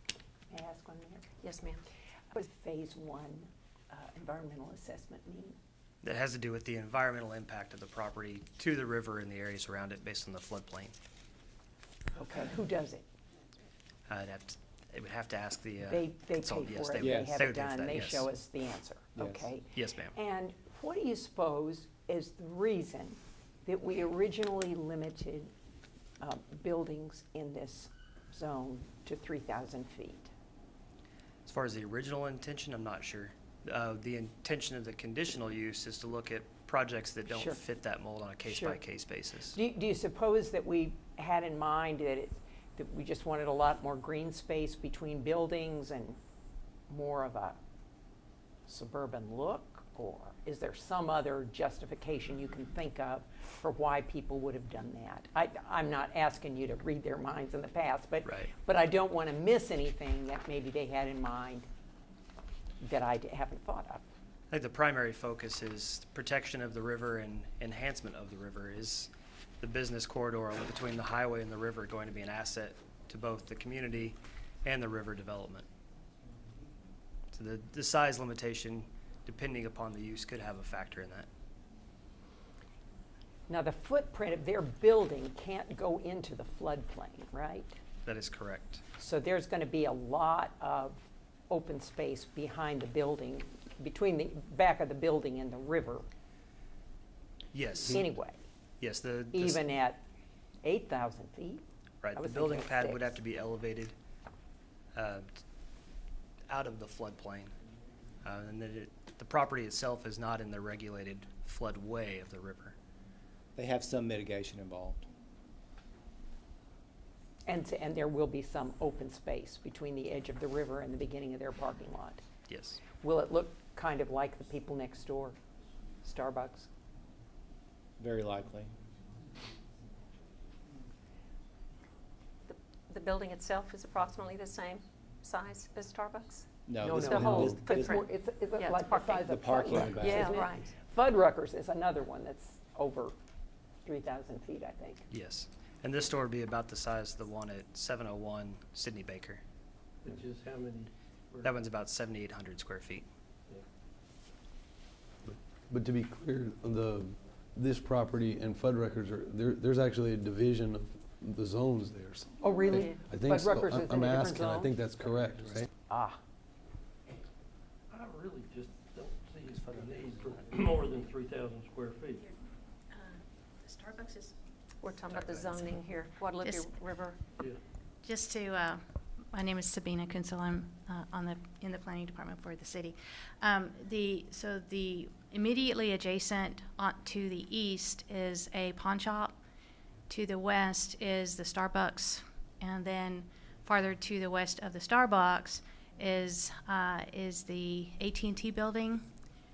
May I ask one minute? Yes, ma'am. What does phase one uh, environmental assessment mean? That has to do with the environmental impact of the property to the river and the areas around it based on the floodplain. Okay, who does it? Uh, I'd have to, it would have to ask the. uh, They, they pay for consultant. Yes, it, would- they Yes. have they it would pay for done, that, they yes. show us the answer, Yes. okay? Yes, ma'am. And what do you suppose is the reason that we originally limited uh, buildings in this zone to 3,000 feet? As far as the original intention, I'm not sure. Uh, The intention of the conditional use is to look at projects that don't Sure. fit that mold on a Sure. case-by-case basis. Do you, do you suppose that we had in mind that it, that we just wanted a lot more green space between buildings and more of a suburban look? Or is there some other justification you can think of for why people would have done that? I, I'm not asking you to read their minds in the past, but, Right. but I don't want to miss anything that maybe they had in mind that I d- haven't thought of. I think the primary focus is protection of the river and enhancement of the river. Is the business corridor between the highway and the river going to be an asset to both the community and the river development? So the, the size limitation, depending upon the use, could have a factor in that. Now, the footprint of their building can't go into the floodplain, right? That is correct. So there's going to be a lot of open space behind the building, between the back of the building and the river Yes, anyway, Mm-hmm. yes, the. the s- even at 8,000 feet. Right, I the was thinking building of pad would have six. to be elevated uh, t- out of the floodplain. Uh, And that it, the property itself is not in the regulated floodway of the river. They have some mitigation involved. And, and there will be some open space between the edge of the river and the beginning of their parking lot. Yes, Will it look kind of like the people next door, Starbucks? Very likely. The- The building itself is approximately the same size as Starbucks? No, No, no, this- The this- whole this- no, but it's more, footprint. it's, it's Yeah, it's like the parking. size of. The parking Fuddruckers, back. Yeah, isn't it? right. Fuddruckers is another one that's over 3,000 feet, I think. yes. And this store would be about the size of the one at 701 Sydney Baker. Which is how many? were- That one's about 7,800 square feet. Yeah. But to be clear, the, this property and FUD records are, there, there's actually a division of the zones there. so- Oh, really? Yeah. I think Fudd so. Ruckers I'm- is in a I'm different asking, I zone? think that's correct, right? Ah, I really just don't see the need for more than three thousand square feet. Uh, Starbucks is, We're talking about the Sorry, go ahead. zoning here, Guadalupe Just- River. Yeah. just to, uh, my name is Sabina Kunzel, I'm uh, on the, in the planning department for the city. Um, The, so the immediately adjacent on- to the east is a pawn shop. To the west is the Starbucks. And then farther to the west of the Starbucks is, uh, is the AT&T building.